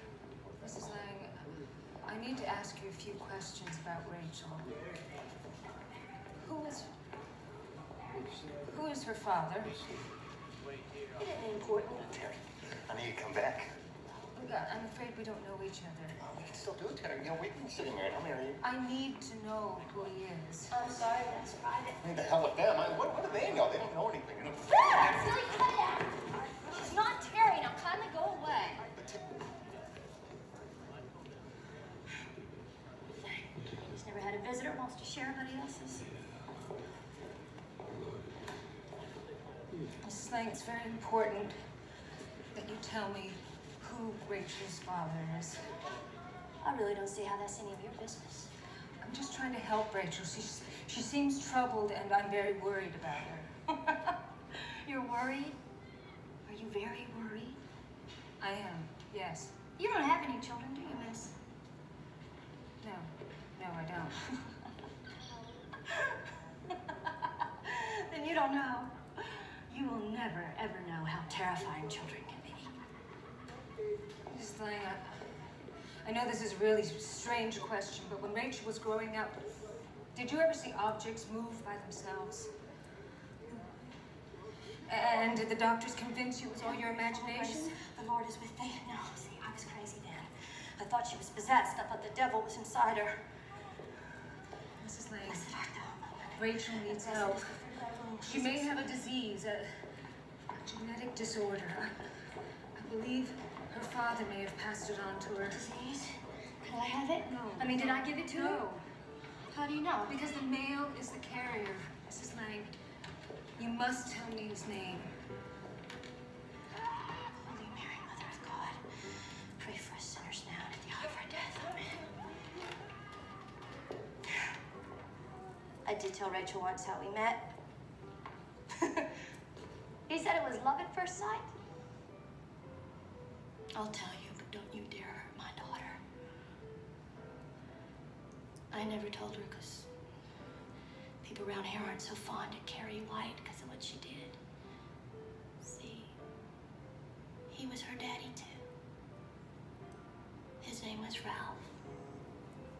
Mrs. Lang, I need to ask you a few questions about Rachel. Who is who is her father? It ain't important. Terry, I need you to come back. Look, I- I'm afraid we don't know each other. Oh, we can still do it, Terry. You know, we've been sitting here. I'll marry you. I need to know who he is. I'm sorry, that's private. I the hell with them. I, what, what do they know? They don't know anything. You know? Silly, cut it out. She's not Terry. Now kindly go away. He's never had a visitor, wants to share everybody else's. Mrs. Lang, it's very important that you tell me who Rachel's father is. I really don't see how that's any of your business. I'm just trying to help Rachel. She's, she seems troubled, and I'm very worried about her. You're worried? Are you very worried? I am, yes. You don't have any children, do you, miss? No, no, I don't. then you don't know. You will never, ever know how terrifying children can be. Mrs. Lang, I, I know this is a really strange question, but when Rachel was growing up, did you ever see objects move by themselves? And did the doctors convince you it was all your imagination? The Lord is with thee. No, see, I was crazy then. I thought she was possessed. I thought the devil was inside her. Mrs. Lang, Blessed art thou. Rachel needs help. She may have a disease, a, a genetic disorder. I, I believe her father may have passed it on to her. Disease? Could I have it? No. I mean, did I give it to her? No, How do you know? because the male is the carrier, Mrs. Lang. You must tell me his name. Holy Mary, Mother of God, pray for us sinners now and at the hour of our death. Amen. I did tell Rachel once how we met. he said it was love at first sight. I'll tell you, but don't you dare hurt my daughter. I never told her because people around here aren't so fond of Carrie White because of what she did. See, he was her daddy too. His name was Ralph.